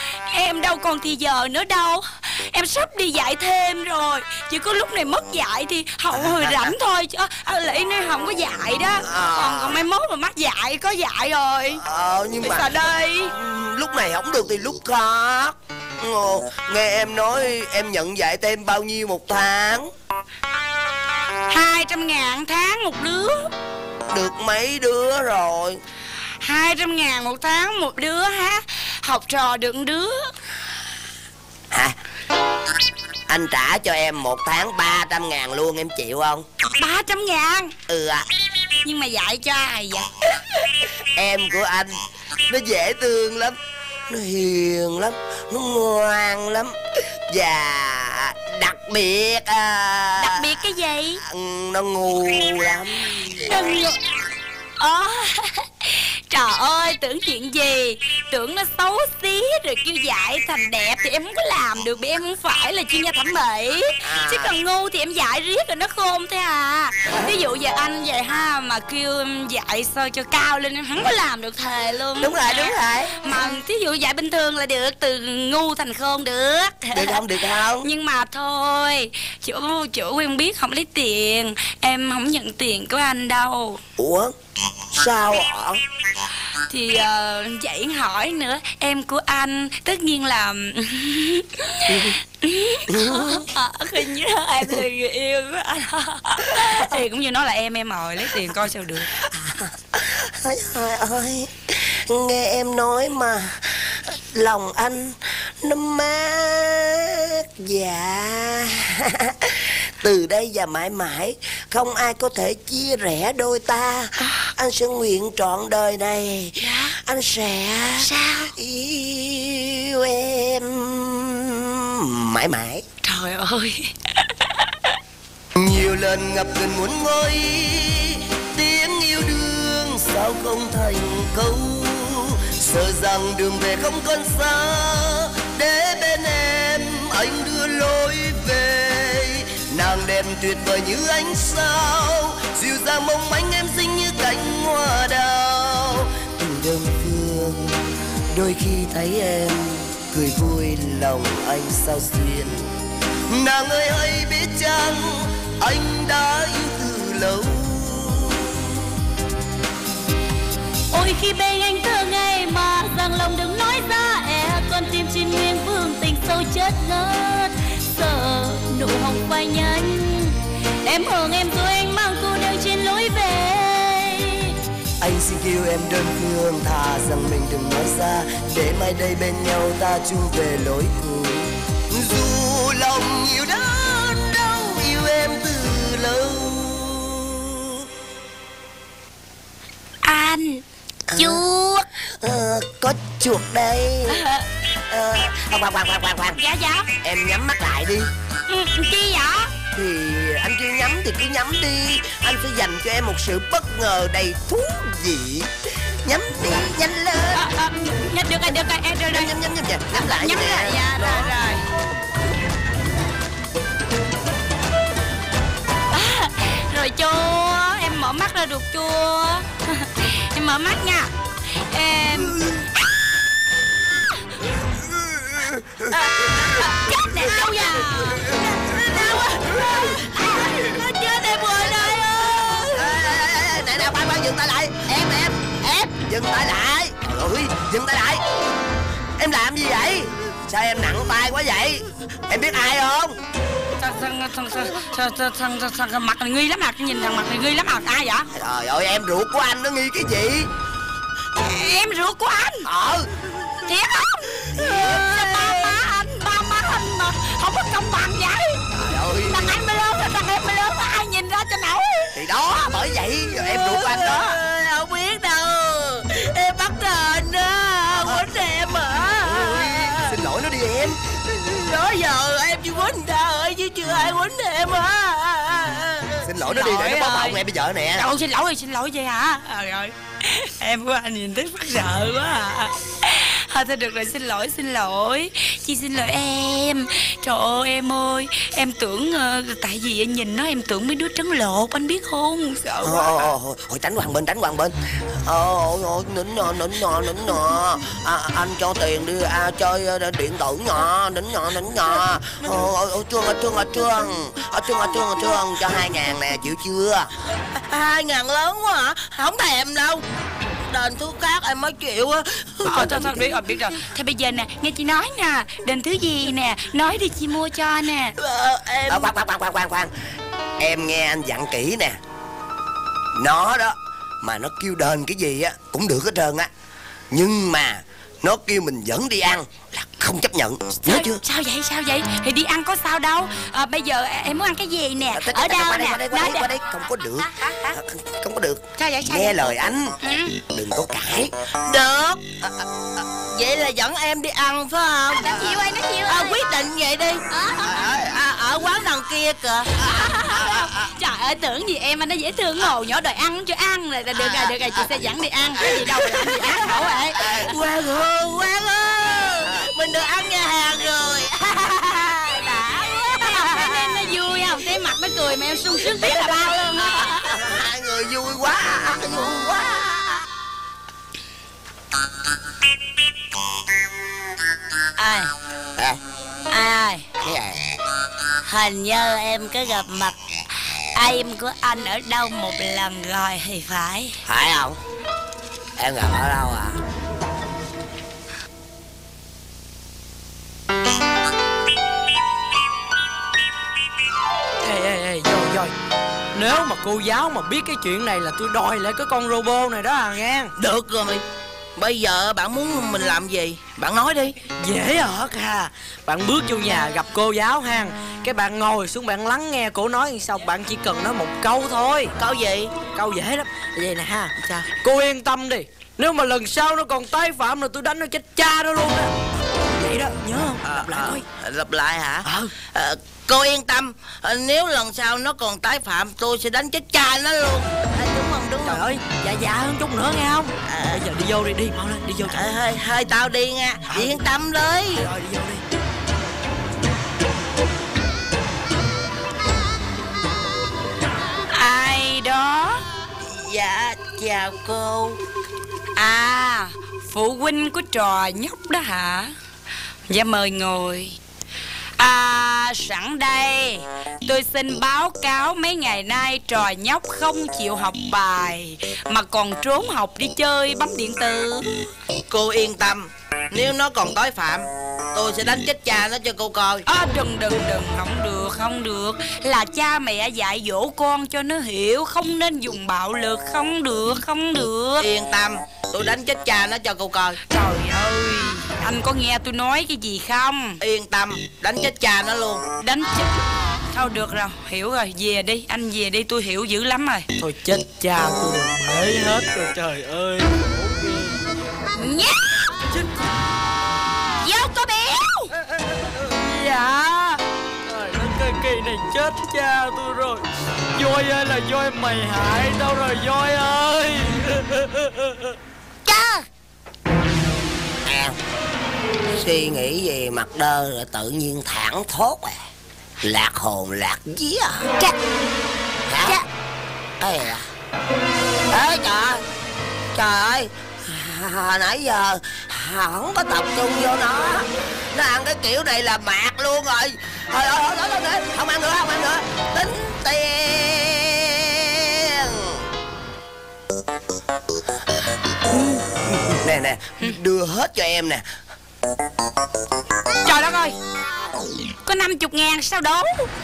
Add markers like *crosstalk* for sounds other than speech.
Em đâu còn thì giờ nữa đâu. Em sắp đi dạy thêm rồi. Chỉ có lúc này mất dạy thì hậu hồi rảnh *laughs* thôi. Chứ à, Lĩ nó không có dạy đó. Còn còn mai mốt mà mắc dạy có dạy rồi. Ờ nhưng mà đây? Ừm, lúc này không được thì lúc khác. Ồ, nghe em nói em nhận dạy thêm bao nhiêu một tháng? Hai trăm ngàn tháng một đứa. Được mấy đứa rồi? Hai trăm ngàn một tháng một đứa hả? Học trò được đứa. Hả anh trả cho em một tháng 300 ngàn luôn em chịu không? Ba trăm ngàn? Ừ ạ. Nhưng mà dạy cho ai vậy? Em của anh nó dễ thương lắm nó hiền lắm nó ngoan lắm. Và đặc biệt à, Đặc biệt cái gì? nó ngu lắm. Đừng Ờ Trời ơi tưởng chuyện gì? Tưởng nó xấu xí Rồi kêu dạy thành đẹp Thì em không có làm được Vì em không phải là chuyên gia thẩm mỹ. Chứ còn ngu thì em dạy riết rồi nó khôn thế à. Ví dụ giờ anh vậy ha Mà kêu em dạy sao cho cao lên Em không có làm được thề luôn. Đúng rồi đúng rồi. Mà thí dụ dạy bình thường là được Từ ngu thành khôn được. Được không được không? Nhưng mà thôi Chỗ chỗ em biết không lấy tiền Em không nhận tiền của anh đâu. Ủa sao ạ? Thì uh, vậy hỏi nữa Em của anh Tất nhiên là à, *laughs* *laughs* Hình như em là người yêu của anh. Thì cũng như nói là em em mời lấy tiền coi sao được. Ôi trời ơi Nghe em nói mà Lòng anh Nó mát Dạ Từ đây và mãi mãi Không ai có thể chia rẽ đôi ta. Anh sẽ nguyện trọn đời này. Anh sẽ Sao? Yêu em Mãi mãi. Trời ơi. Nhiều lần ngập ngừng muốn ngồi tiếng yêu đương sao không thành câu. Sợ rằng đường về không còn xa để bên em anh đưa lối về đẹp tuyệt vời như ánh sao. Dịu dàng mong manh em xinh như cánh hoa đào. Từ đơn phương, đôi khi thấy em cười vui lòng anh sao duyên. Nàng ơi, hãy biết chăng anh đã yêu từ lâu. Ôi, khi bên anh thơ ngày mà rằng lòng đừng nói ra e con tim trên nguyên vương tình sâu chết ngất sợ nụ hồng phai nhanh em hờn em rồi anh mang cô đơn trên lối về. Anh xin kêu em đơn phương thà rằng mình đừng nói xa. Để mai đây bên nhau ta chung về lối cũ. Dù lòng yêu đớn đau yêu em từ lâu. Anh Chuột. Ờ, có chuột đây. *laughs* Ờ, khoan khoan khoan khoan khoan Dạ dạ. Em nhắm mắt lại đi. Ừ, Chi vậy thì anh kêu nhắm thì cứ nhắm đi. Anh sẽ dành cho em một sự bất ngờ đầy thú vị. Nhắm đi nhanh lên. À, à, Được rồi được rồi em rồi rồi. Nhắm nhắm nhắm nhắm nhắm lại Nhắm nè. lại dạ rồi rồi. à, Rồi chưa? Em mở mắt ra được chưa? *laughs* Em mở mắt nha. Em *laughs* à, à, Chết nè đâu vậy nó chết em rồi này ơi nè nè khoan khoan dừng tay lại em em em dừng tay lại ơi dừng tay lại em làm gì vậy sao em nặng tay quá vậy em biết ai không thằng thằng thằng thằng thằng thằng mặt này nghi lắm à nhìn thằng mặt này nghi lắm à ai vậy trời ơi em ruột của anh nó nghi cái gì em ruột của anh ờ thiệt không ba má anh ba má anh mà không có công bằng vậy ra cho nổi thì đó bởi vậy em ruột anh đó. Không biết đâu. Em bắt đền đó Quýnh em hả? Xin lỗi nó đi em. Đó giờ em chỉ quýnh người ta ơi Chứ chưa ai quýnh em hả? Xin lỗi nó đi để nó bóp bọng em bây giờ nè. ơi, xin lỗi xin lỗi vậy hả? Trời ơi em của anh nhìn thấy phát sợ quá à Thôi thôi được rồi xin lỗi xin lỗi. Chị xin lỗi em. Trời ơi em ơi Em tưởng ờ, Tại vì em nhìn nó em tưởng mấy đứa trấn lột Anh biết không? Sợ Ồ, quá. ồ, ồ, ôi tránh một bên tránh một bên. Ồ ồ nín nhỏ nín nhỏ nín nhỏ à, anh cho tiền đi à, chơi ờ, điện tử nhỏ nín nhỏ nín nhỏ ồ ồ, ồ trương à trương à trương. À trương à trương à trương cho hai ngàn nè chịu chưa? Hai ngàn lớn quá hả? Không thèm đâu Đền thứ khác em mới chịu á. Ờ thôi thôi biết rồi biết rồi. Thôi bây giờ nè nghe chị nói nè Đền thứ gì nè Nói đi chị mua cho nè. Ờ, Em khoan khoan khoan khoan khoan khoan. Em nghe anh dặn kỹ nè. Nó đó mà nó kêu đền cái gì á cũng được hết trơn á. Nhưng mà nó kêu mình dẫn đi ăn là không chấp nhận. Nhớ chưa? sao vậy? Sao vậy? Thì đi ăn có sao đâu. À, Bây giờ em muốn ăn cái gì nè? Tới- Ở đâu nè? qua đây, qua đây, qua đây. Không có được. Không có được. Sao vậy? Sao nghe lời anh. Ừ. đừng có cãi. Được. À, à, à, Vậy là dẫn em đi ăn phải không? Nói chịu ơi nói chịu à, Quyết định vậy đi. À, à, Ở quán đằng kia kìa. Trời ơi tưởng gì em anh nó dễ thương ngồi nhỏ đòi ăn cho ăn. Rồi được rồi được rồi chị sẽ dẫn đi ăn. Cái gì đâu mà làm gì ăn khổ vậy Quang ơi Quang ơi Mình được ăn nhà hàng rồi. *laughs* Đã quá. Nên nó vui không? Thấy mặt nó cười mà em sung sướng biết là bao luôn á. Hai người vui quá vui quá. Ai? Ai? Này Hình như em có gặp mặt Em của anh ở đâu một lần rồi thì phải. Phải không? Em gặp ở đâu à? Ê ê ê rồi rồi nếu mà cô giáo mà biết cái chuyện này là tôi đòi lại cái con robot này đó à nghe. Được rồi Bây giờ bạn muốn mình làm gì? Bạn nói đi. Dễ ợt à bạn bước vô nhà gặp cô giáo ha cái bạn ngồi xuống bạn lắng nghe cổ nói xong bạn chỉ cần nói một câu thôi. Câu gì? Câu dễ lắm. Vậy nè ha Sao? Cô yên tâm đi. Nếu mà lần sau nó còn tái phạm là tôi đánh nó chết cha nó luôn đó vậy đó nhớ không? Lặp lại coi. à, Lặp lại hả? Ờ. À, Cô yên tâm. À, Nếu lần sau nó còn tái phạm Tôi sẽ đánh chết cha nó luôn. À, Đúng không đúng trời không? ơi. Dạ dạ hơn chút nữa nghe không? À. bây giờ đi vô đi đi mau lên đi vô à, hơi, hơi tao đi nha. Yên tâm đi. Rồi đi vô đi. Ai đó? Dạ chào cô. À phụ huynh của trò nhóc đó hả dạ mời ngồi. À sẵn đây. Tôi xin báo cáo mấy ngày nay trò nhóc không chịu học bài Mà còn trốn học đi chơi bấm điện tử. Cô yên tâm Nếu nó còn tái phạm Tôi sẽ đánh chết cha nó cho cô coi. À, đừng đừng đừng không được không được. Là cha mẹ dạy dỗ con cho nó hiểu không nên dùng bạo lực không được không được. Yên tâm Tôi đánh chết cha nó cho cô coi. Trời ơi anh có nghe tôi nói cái gì không? Yên tâm Đánh chết cha nó luôn. Đánh chết thôi được rồi hiểu rồi về đi. Anh về đi tôi hiểu dữ lắm rồi. Thôi chết cha tôi rồi. Hết rồi trời ơi. Nhá vô có béo! Dạ. Trời đất ơi kỳ này chết cha tôi rồi. Voi ơi là voi mày hại tao rồi voi ơi. cha *laughs* Em Suy nghĩ gì mặt đơ là tự nhiên thẳng thốt à. Lạc hồn lạc vía à. Cha Hả? cha Ê à Ê trời. Trời ơi. Hồi nãy giờ không có tập trung vô nó. Nó ăn cái kiểu này là mạt luôn rồi. Thôi thôi thôi, thôi, thôi, Không ăn nữa không ăn nữa. Tính tiền Nè nè Đưa hết cho em nè. Trời đất ơi có 50 ngàn sao đố